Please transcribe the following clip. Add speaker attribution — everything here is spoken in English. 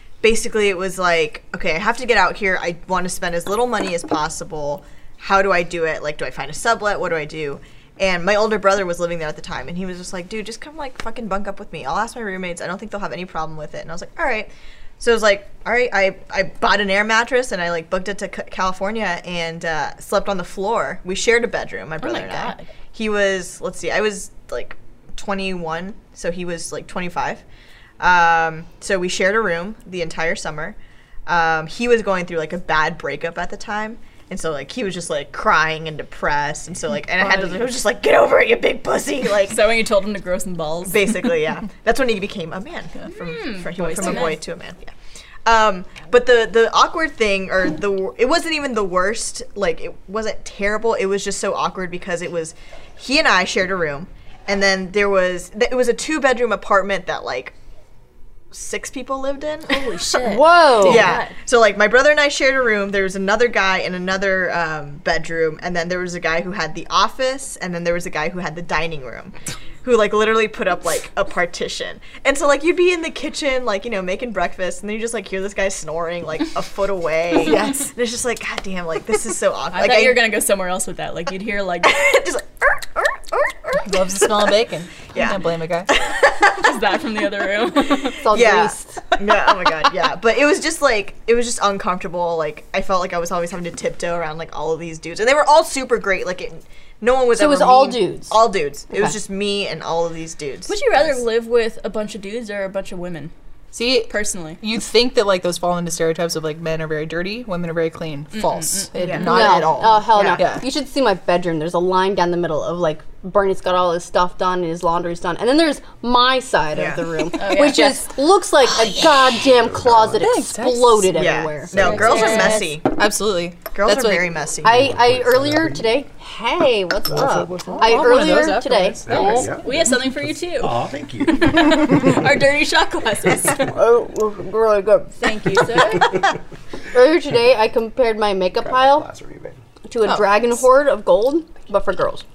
Speaker 1: basically it was like, okay, I have to get out here. I want to spend as little money as possible. How do I do it? Like, do I find a sublet? What do I do? And my older brother was living there at the time, and he was just like, dude, just come like fucking bunk up with me. I'll ask my roommates. I don't think they'll have any problem with it. And I was like, all right. So it was like, all right, I, I bought an air mattress and I like booked it to C- California and uh, slept on the floor. We shared a bedroom, my brother and I.
Speaker 2: God.
Speaker 1: He was, let's see, I was like 21, so he was like 25. Um, so we shared a room the entire summer. Um, he was going through like a bad breakup at the time. And so like he was just like crying and depressed, and so like and I had to I was just like get over it, you big pussy, like
Speaker 2: So when you told him to grow some balls,
Speaker 1: basically yeah that's when he became a man from, from, he went from
Speaker 2: to
Speaker 1: a boy to a man yeah um, but the the awkward thing or the wor- it wasn't even the worst like it wasn't terrible it was just so awkward because it was he and i shared a room and then there was th- it was a two bedroom apartment that like six people lived in
Speaker 3: Holy shit.
Speaker 4: Whoa.
Speaker 1: Oh, yeah. So like my brother and I shared a room. There was another guy in another um, bedroom, and then there was a guy who had the office, and then there was a guy who had the dining room, who like literally put up like a partition. And so like you'd be in the kitchen, like you know making breakfast, and then you just like hear this guy snoring like a foot away. yes. And it's just like God damn, like this is so awkward.
Speaker 2: I
Speaker 1: like
Speaker 2: thought you were gonna go somewhere else with that. Like you'd hear like is
Speaker 1: just like, "Er, er, er, er."
Speaker 5: Loves the smell of bacon.
Speaker 1: Yeah.
Speaker 5: Can't blame a guy.
Speaker 2: that from the other room?
Speaker 4: It's all
Speaker 1: yeah.
Speaker 4: greased.
Speaker 1: yeah. Oh my god. Yeah. But it was just like it was just uncomfortable. Like I felt like I was always having to tiptoe around like all of these dudes, and they were all super great. Like it, no one was.
Speaker 4: So it
Speaker 1: ever
Speaker 4: was all
Speaker 1: mean.
Speaker 4: dudes?
Speaker 1: All dudes. It was just me and all of these dudes.
Speaker 2: Would you rather live with a bunch of dudes or a bunch of women?
Speaker 5: See,
Speaker 2: Personally,
Speaker 5: you think that like those fall into stereotypes of like men are very dirty, women are very clean. False. It- Not
Speaker 4: No.
Speaker 5: at all.
Speaker 4: Oh hell
Speaker 1: Yeah.
Speaker 4: no!
Speaker 5: Yeah.
Speaker 4: You should see my bedroom. There's a line down the middle of like Bernie's got all his stuff done and his laundry's done, and then there's my side
Speaker 1: Yeah. Oh,
Speaker 4: of the room, which is looks like a goddamn closet exploded
Speaker 1: Yeah.
Speaker 4: everywhere.
Speaker 1: No, girls are messy.
Speaker 5: Absolutely.
Speaker 1: Girls
Speaker 5: That's
Speaker 1: are
Speaker 5: what-
Speaker 1: very messy.
Speaker 4: I, I earlier today. Hey, what's up? I
Speaker 5: I'll have one of those
Speaker 4: earlier today.
Speaker 5: afterwards.
Speaker 4: Oh,
Speaker 2: we have something for you too.
Speaker 6: Oh, thank you.
Speaker 2: Our dirty shot glasses.
Speaker 4: oh, really good.
Speaker 2: Thank you, sir.
Speaker 4: Earlier today, I compared my makeup pile
Speaker 6: Class reunion.
Speaker 4: to
Speaker 5: Oh.
Speaker 4: a dragon hoard of gold, but for girls.